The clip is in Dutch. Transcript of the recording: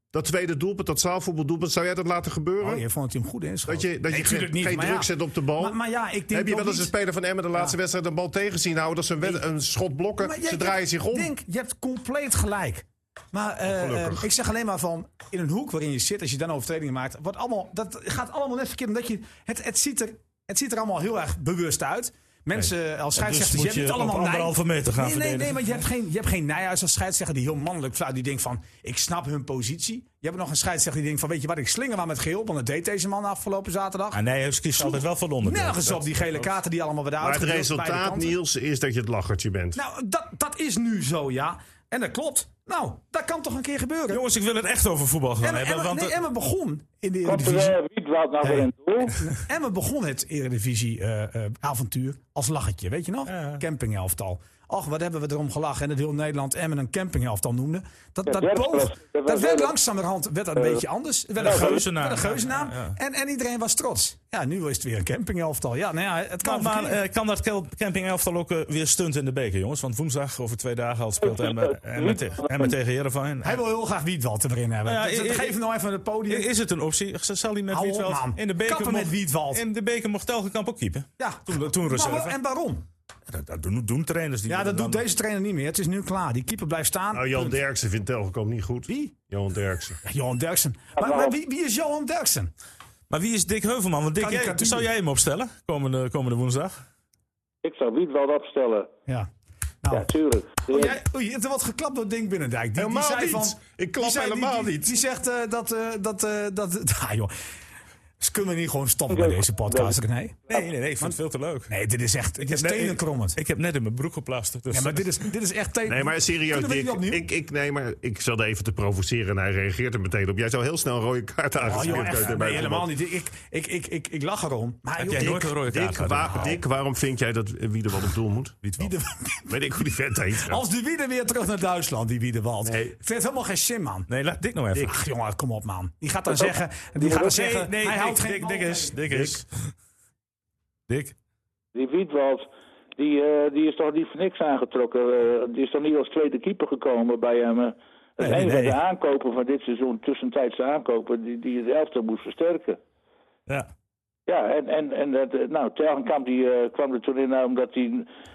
Dat tweede doelpunt, dat zaalvoetbaldoelpunt, zou jij dat laten gebeuren? Oh, je vond het hem goed inschat. Dat je, dat je geen, geen druk zet op de bal? Maar, maar ja, ik denk Heb je wel ook eens een niet- speler van Emmen de laatste wedstrijd een bal tegen zien houden... dat ze een, wed- een schot blokken, Maar ze jij- draaien zich om. Denk, je hebt compleet gelijk. Maar eh, Gelukkig. eh, ik zeg alleen maar van, in een hoek waarin je zit, als je dan overtredingen maakt, wordt allemaal, dat gaat allemaal net verkeerd. Omdat je, het, het, ziet er, het ziet er allemaal heel erg bewust uit. Mensen eh, Dus als scheidsrechter, moet je hebt je het allemaal op nij- anderhalve meter gaan nee, nee, nee, verdedigen. want je hebt geen, je hebt geen nijhuis als scheidsrechter die heel mannelijk fluit. Die denkt van, ik snap hun positie. Je hebt nog een scheidsrechter die denkt van, weet je wat, ik slinger maar met geel. Want dat deed deze man afgelopen zaterdag. Ah, nee, hij kiest altijd wel van onder. Nergens op die gele kaarten die allemaal werden Maar het uitgedeeld. bij de resultaat, kanten. Niels, is dat je het lachertje bent. Nou, dat, dat is nu zo, ja. En dat klopt. Nou, dat kan toch een keer gebeuren. Jongens, ik wil het echt over voetbal gaan Emma, hebben. Emma- want nee, eh, Emma begon in de Komt Eredivisie. er wie dwaalt nou weer in toe? Emma begon het Eredivisie-avontuur als lachetje, weet je nog? Campinghelftal. Och, wat hebben we erom gelachen. En dat heel Nederland Emmen een campinghelftal noemde. Dat, dat, werd boog- wel- dat dat, werd werd wel- langzamerhand werd dat een beetje anders. Het werd een Eh, ja, geuzennaam. geuzennaam. Werd een geuzennaam. Ja, ja, En, en iedereen was trots. Ja, nu is het weer een campinghelftal. Ja, nou ja, het kan maar maar, verkeren. eh, kan dat kel- camping elftal ook eh, weer stunt in de beker, jongens? Want woensdag over twee dagen al speelt Emmen Emmen tegen- Emmen tegen Heerenveen. Hij wil heel graag Wiedwald erin hebben. Nou eh, ja, eh, Dus ik- ik- geef hem nou even het podium. Is het een optie? Zal hij met Hou op, Wiedwald man. in de beker Kappen mocht- met Wiedwald. In de beker mocht Telgekamp ook keeper. ja, Toen, toen Maar reserve. wa- en waarom? dat, dat doen, doen trainers die Ja, dat doet deze trainer niet meer. Het is nu klaar. Die keeper blijft staan. Nou, Johan Derksen vindt Telgekamp niet goed. Wie? Johan Derksen. Johan Derksen. Maar, maar wie, wie is Johan Derksen? Maar wie is Dick Heuvelman? Want Dick, jij, Karikatuur. zou jij hem opstellen komende, komende woensdag? Ik zou wie dwaalt opstellen. Ja. Nou, Ja, tuurlijk. Jij, oei, er wordt geklapt door Dink Binnendijk. Die, Helemaal die zei niet. Van, Ik klap die zei- die- helemaal die- niet. Die zegt eh, dat... eh, dat, eh, dat ah, joh. Ze kunnen niet gewoon stoppen met deze podcast. Nee, Nee, nee, nee. Ik vind het veel te leuk. nee dit is echt... Dit is Nee, ik, tenenkrommend. ik heb net in mijn broek geplast. Dus Ja, maar dit is, dit is echt tenen... Nee, maar serieus, Kunnen we Dick. niet opnieuw? Ik, ik, nee, maar ik zat even te provoceren en hij reageert er meteen op. Jij zou heel snel een rode kaart Oh, aangespeeld joh, echt, hebben bij nee, het helemaal niet. Ik, ik, ik, ik, ik lach erom. Maar Heb joh, jij Dick- nooit een rode voetbal. kaart Dick, gehad? waar- Dick, waarom vind jij dat eh, wie er wat op doel moet? wie de- Weet ik hoe die vent heet. als de wieden weer terug naar Duitsland, die wiedenwald. Nee. Ik vind het helemaal geen zin, man. Nee, laat Dick nou even. Ach, jongen, kom op, man. Die gaat dan zeggen... Die gaat dan zeggen hij houdt geen Oh. Dick, bal Dick is. bij. Dick is. Dick. Die Wiedwald, die, eh, die is toch niet voor niks aangetrokken? eh, die is toch niet als tweede keeper gekomen bij hem? eh? Dat is Nee, een van nee. de aankopen van dit seizoen, tussentijdse aankopen, die, die het elftal moest versterken. Ja. Ja, en, en, en dat, eh, nou, Telgenkamp die, eh, kwam er toen in eh, omdat die,